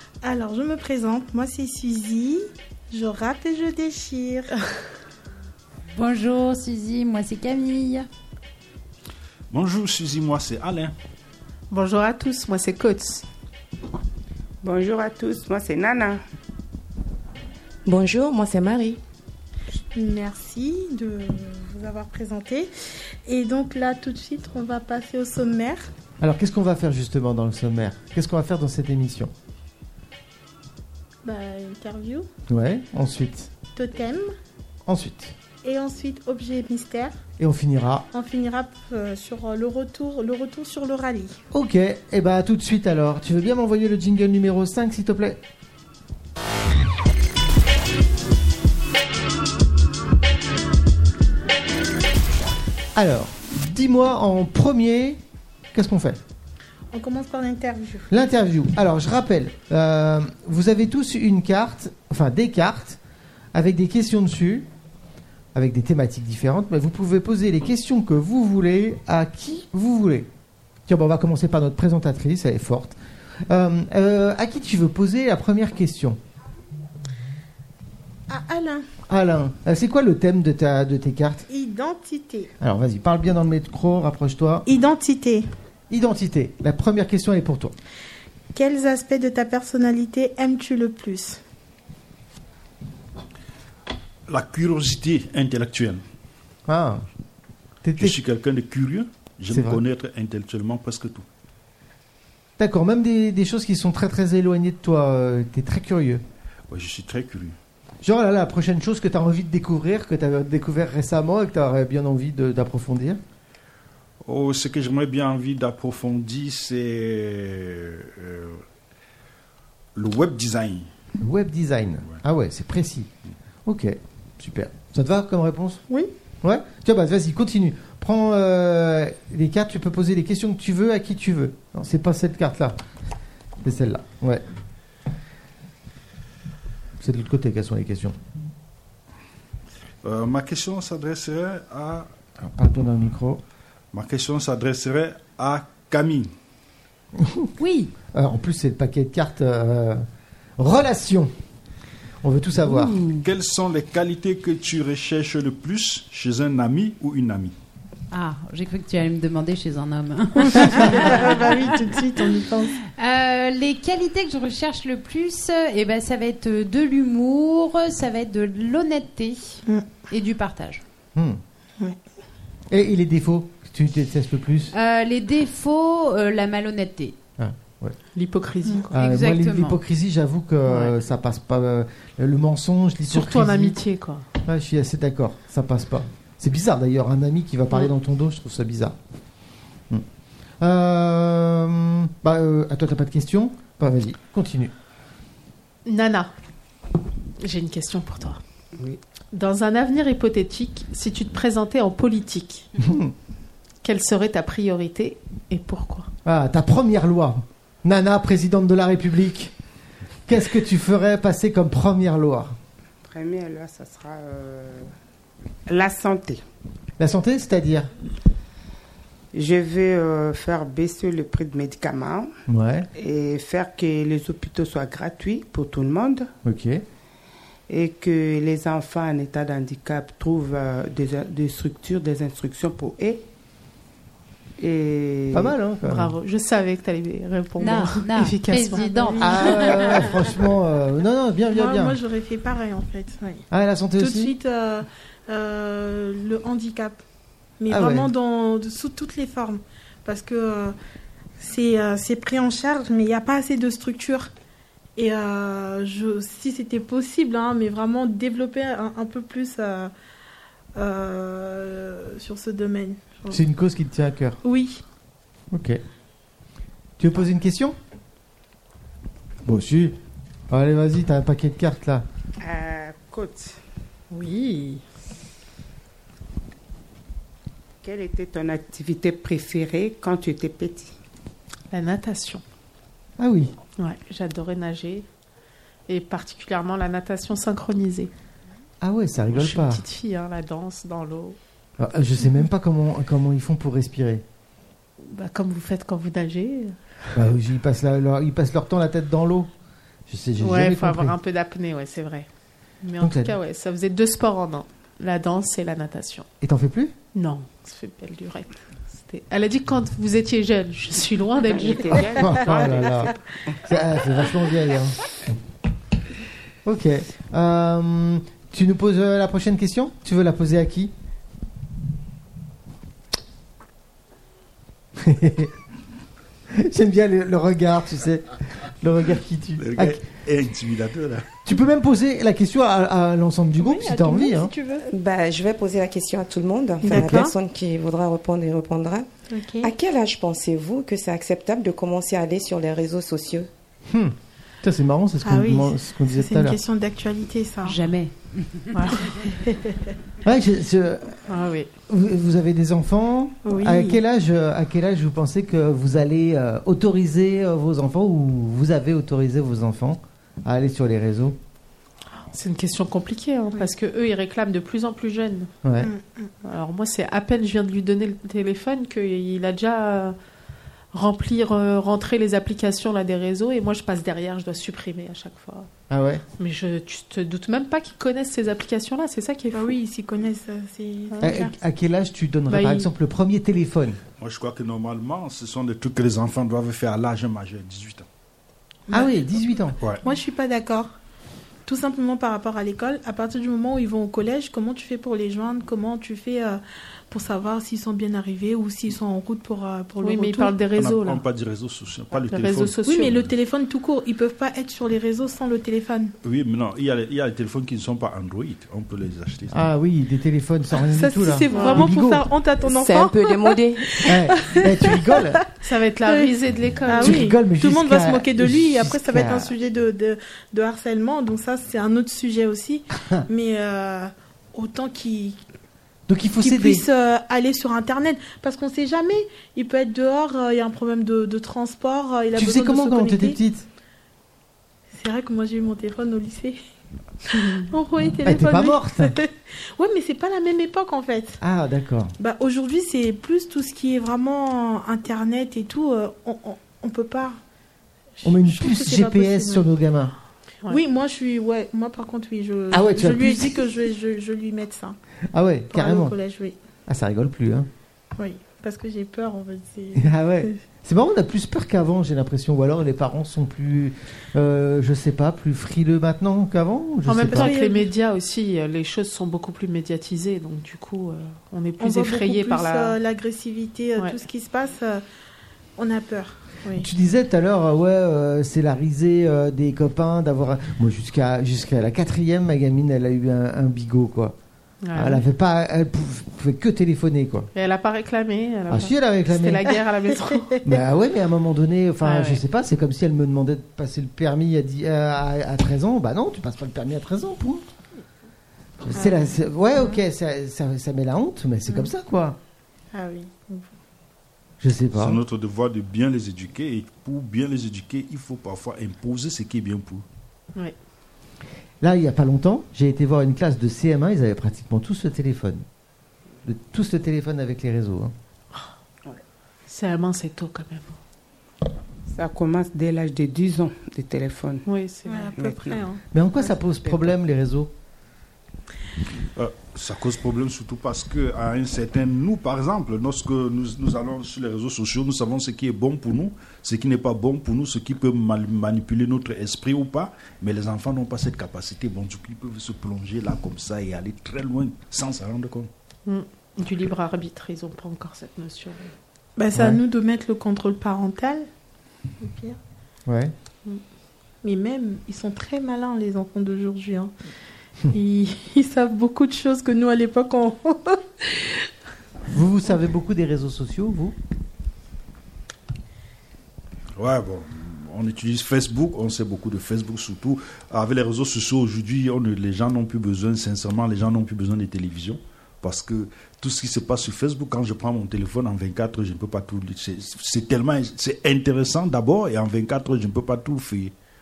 Alors, je me présente, moi c'est Suzy. Je rate et je déchire. Bonjour Suzy, moi c'est Camille. Bonjour Suzy, moi c'est Alain. Bonjour à tous, moi c'est Coates. Bonjour à tous, moi c'est Nana. Bonjour, moi c'est Marie. Merci de vous avoir présenté. Et donc là, tout de suite, on va passer au sommaire. Alors, qu'est-ce qu'on va faire justement dans le sommaire Qu'est-ce qu'on va faire dans cette émission Bah, interview, Ouais, ensuite. totem Ensuite. et ensuite objet mystère. Et on finira. On finira euh, sur euh, le retour, le retour sur le rallye. Ok, et bah à tout de suite alors. Tu veux bien m'envoyer le jingle numéro 5 s'il te plaît Alors, dis-moi en premier, qu'est-ce qu'on fait On commence par l'interview. L'interview. Alors, je rappelle, euh, vous avez tous une carte, enfin des cartes, avec des questions dessus, avec des thématiques différentes, mais vous pouvez poser les questions que vous voulez à qui vous voulez. Tiens, bon, on va commencer par notre présentatrice, elle est forte. Euh, euh, à qui tu veux poser la première question À Alain, Alain, euh, c'est quoi le thème de, ta, de tes cartes identité. Alors, vas-y, parle bien dans le micro, rapproche-toi. Identité. Identité. La première question, elle est pour toi. Quels aspects de ta personnalité aimes-tu le plus La curiosité intellectuelle. Ah, Je t'étais suis quelqu'un de curieux. C'est J'aime vrai. connaître intellectuellement presque tout. D'accord, même des, des choses qui sont très très éloignées de toi, euh, t'es très curieux. Ouais, je suis très curieux. Genre là, la prochaine chose que t'as envie de découvrir, que t'as découvert récemment et que t'aurais bien envie de- d'approfondir. Oh, ce que j'aimerais bien envie d'approfondir, c'est euh, le web design. Le Web design. Ah ouais, c'est précis. Ok, super. Ça te va comme réponse Oui. Ouais Tiens, bah vas-y, continue. Prends euh, les cartes, tu peux poser les questions que tu veux à qui tu veux. Non, c'est pas cette carte-là. C'est celle-là. Ouais. C'est de l'autre côté quelles sont les questions. Euh, ma question s'adresserait à Alors, parle bien dans le micro. ma question s'adresserait à Camille. Oui, Euh, en plus, c'est le paquet de cartes euh, relations. On veut tout savoir. Quelles sont les qualités que tu recherches le plus chez un ami ou une amie ah, j'ai cru que tu allais me demander chez un homme. bah oui, tout de suite, on y pense. Euh, les qualités que je recherche le plus, euh, eh ben, ça va être euh, de l'humour, ça va être de l'honnêteté Mm. et du partage. Hmm. Ouais. Et, et les défauts que tu détestes le plus Euh, les défauts, euh, la malhonnêteté. L'hypocrisie. quoi. Euh, Moi, exactement. l'hypocrisie, j'avoue que euh, ça passe pas. euh, le mensonge, l'hypocrisie. Surtout en amitié, quoi. Ouais, je suis assez d'accord, ça passe pas. C'est bizarre d'ailleurs, un ami qui va parler dans ton dos, je trouve ça bizarre. Hmm. Euh, bah, euh, à toi, t'as pas de questions Bah, Vas-y, continue. Nana, j'ai une question pour toi. Oui. Dans un avenir hypothétique, si tu te présentais en politique, quelle serait ta priorité et pourquoi Ah, ta première loi. Nana, présidente de la République. Qu'est-ce que tu ferais passer comme première loi Première là, ça sera euh, la santé. La santé, c'est-à-dire Je vais euh, faire baisser le prix de médicaments Ouais, et faire que les hôpitaux soient gratuits pour tout le monde ok. et que les enfants en état de handicap trouvent euh, des, des structures, des instructions pour eux. Et Pas mal, hein quand même. Bravo, je savais que tu allais répondre Na, na, efficacement. président. Ah, ouais, ouais, ouais, franchement, euh, non, non, bien, bien, Moi, bien. moi, j'aurais fait pareil en fait. ouais. Ah, la santé Tout de aussi suite, euh, euh, le handicap. Mais Ah vraiment ouais. dans, de- sous toutes les formes. Parce que euh, c'est euh, c'est pris en charge, mais il n'y a pas assez de structure. Et euh, je, si c'était possible, hein, mais vraiment développer un, un peu plus euh, euh, sur ce domaine. C'est une cause qui te tient à cœur. Oui. Ok. Tu veux poser une question Bon, si. Allez, vas-y, t'as un paquet de cartes là. Euh, Côte, Oui. quelle était ton activité préférée quand tu étais petit La natation. Ah oui. Ouais, j'adorais nager et particulièrement la natation synchronisée. Ah ouais, ça Je rigole suis pas. une petite fille, hein, la danse dans l'eau. Ah, Je sais même pas comment, comment ils font pour respirer. Bah, comme vous faites quand vous nagez. Bah, ils, passent la- leur, ils passent leur temps la tête dans l'eau. Je sais, j'ai Ouais, jamais il faut compris. avoir un peu d'apnée, ouais, c'est vrai. Mais en Donc, tout la- cas, ouais, ça faisait deux sports en un. La danse et la natation. Et t'en fais plus Non, ça fait belle durée. C'était- Elle a dit quand vous étiez jeune. Je suis loin d'être jeune. J'étais Oh jeune. là là. Ça, C'est vachement vieille. hein. Ok. Euh, tu nous poses euh, la prochaine question Tu veux la poser à qui J'aime bien le, le regard, tu sais. Le regard qui tue. Le À gars est intimidateur. hein. là. Tu peux même poser la question à, à l'ensemble du groupe Oui, à si tout t'as le monde, envie. hein. Si tu veux. Bah, je vais poser la question à tout le monde. Enfin, la D'accord. personne qui voudra répondre y répondra. À quel âge pensez-vous que c'est acceptable de commencer à aller sur les réseaux sociaux Putain, c'est marrant, c'est ce qu'on Ah oui, moi, ce qu'on disait C'est tout à une l'heure. question d'actualité, ça. Jamais. Ouais, je- je- Ah oui. vous, vous avez des enfants Oui. À quel âge, euh, à quel âge vous pensez que vous allez euh, autoriser euh, vos enfants ou vous avez autorisé vos enfants à aller sur les réseaux C'est une question compliquée, hein, parce que eux, ils réclament de plus en plus jeunes. Ouais. Mm. Alors moi, c'est à peine je viens de lui donner le téléphone qu'il a déjà euh, rempli, re- rentré les applications là, des réseaux. Et moi, je passe derrière, je dois supprimer à chaque fois. Ah ouais. Mais je, tu te doutes même pas qu'ils connaissent ces applications-là, c'est ça qui est fou. Bah oui, ils s'y connaissent. euh, C'est c'est À, clair. à quel âge tu donnerais Bah, par il- exemple le premier téléphone Moi, je crois que normalement, ce sont des trucs que les enfants doivent faire à l'âge majeur, 18 ans. Ah oui, 18 ans. Ouais. Moi, je suis pas d'accord. Tout simplement par rapport à l'école. À partir du moment où ils vont au collège, comment tu fais pour les joindre Comment tu fais euh, pour savoir s'ils sont bien arrivés ou s'ils sont en route pour, euh, pour le oui, mais ils retour parlent Ah des réseaux, on n'a là. pas de réseaux sociaux, pas le Les téléphone. réseaux sociaux. Oui, mais le téléphone tout court. Ils peuvent pas être sur les réseaux sans le téléphone. Oui, mais non, il y, a les, il y a les téléphones qui ne sont pas Android. On peut les acheter. Ah oui, des téléphones sans rien Ça, du tout là. c'est vraiment Des pour bigots. faire honte à ton C'est un enfant. peu démodé. Ouais. Eh, tu rigoles Ça va être la Oui. risée de l'école. Ah Tu oui, rigoles, mais tout le monde va se jusqu'à- moquer de lui et après ça va être un jusqu'à- sujet de, de, de harcèlement. Donc ça, c'est un autre sujet aussi. mais euh, autant qu'il Donc il faut qu'il s'aider. puisse euh, aller sur Internet. Parce qu'on sait jamais. Il peut être dehors, euh, il y a un problème de, de transport. euh, il a besoin Tu faisais de comment se quand t'étais connecter. petite Ah, C'est vrai que moi, j'ai eu mon téléphone au lycée. On prenait Ah, T'es téléphone. pas oui. morte ouais, mais c'est pas la même époque en fait. Ah d'accord. Bah, aujourd'hui, c'est plus tout ce qui est vraiment Internet et tout. euh, on, on, on peut pas. On met une Je trouve que puce c'est pas GPS possible. sur nos gamins. Ouais. Oui, moi je suis. Ouais, moi par contre, oui. Je, Ah ouais, tu je as lui ai plus. dit que je, vais- je, je lui mette ça. Ah pour ouais, aller Au carrément. collège, oui. Ah ça rigole plus hein. Oui, parce que j'ai peur en fait. c'est- Ah ouais. C'est marrant, on a plus peur qu'avant, j'ai l'impression. Ou alors les parents sont plus, euh, je sais pas, plus frileux maintenant qu'avant. Je en sais même pas. temps, pas. avec les médias aussi, euh, les choses sont beaucoup plus médiatisées, donc du coup, euh, on est On plus voit effrayé beaucoup par plus, la. euh, l'agressivité, euh, Ouais. tout ce qui se passe. euh, on a peur. Oui. Tu disais tout à l'heure, euh, ouais, euh, c'est la risée euh, des copains d'avoir. un- Moi, jusqu'à jusqu'à la quatrième, ma gamine, elle a eu un, un bigot, quoi. Ouais. Elle avait pas, elle pou- pouvait que téléphoner, quoi. Et elle n'a pas réclamé. elle a Ah, pas- si, elle a réclamé. C'était la guerre à la maison. Bah ouais, mais à un moment donné, enfin, Ah ouais. je sais pas, c'est comme si elle me demandait de passer le permis à, dix- à, à- à 13 ans. Bah non, tu passes pas le permis à 13 ans, point. Ah C'est la, c'est- ouais, ok, ça, ça, ça met la honte, mais Mm. c'est comme ça, quoi. Ah oui. Je sais pas. C'est notre devoir de bien les éduquer. Et pour bien les éduquer, il faut parfois imposer ce qui est bien pour eux. Là, il y a pas longtemps, j'ai été voir une classe de CM1, ils avaient pratiquement tous le téléphone. Le- tous le téléphone avec les réseaux. hein. C'est à main, c'est tôt quand même. Ça commence dès l'âge de 10 ans, des téléphones. Oui, c'est Ouais, vrai. à peu Maintenant. près. hein. Mais Ah, en quoi ça pose hein. problème, les réseaux Euh, ça cause problème surtout parce que à un certain nous, par exemple, lorsque nous, nous allons sur les réseaux sociaux, nous savons ce qui est bon pour nous, ce qui n'est pas bon pour nous, ce qui peut mal- manipuler notre esprit ou pas. Mais les enfants n'ont pas cette capacité. Bon, du coup, ils peuvent se plonger là comme ça et aller très loin sans s'en rendre compte. Du libre arbitre, ils n'ont pas encore cette notion. Bah, c'est à Ouais. nous de mettre le contrôle parental. au pire. Ouais. Mais même, ils sont très malins, les enfants d'aujourd'hui. hein. Ils, ils savent beaucoup de choses que nous, à l'époque, on... Vous, vous savez beaucoup des réseaux sociaux, vous Ouais, bon. On utilise Facebook, on sait beaucoup de Facebook, surtout avec les réseaux sociaux aujourd'hui. on ne- Les gens n'ont plus besoin, sincèrement, les gens n'ont plus besoin de télévision parce que tout ce qui se passe sur Facebook, quand je prends mon téléphone en 24, je ne peux pas tout. lire. C'est- C'est tellement, c'est intéressant d'abord et en 24, je ne peux pas tout fouiller.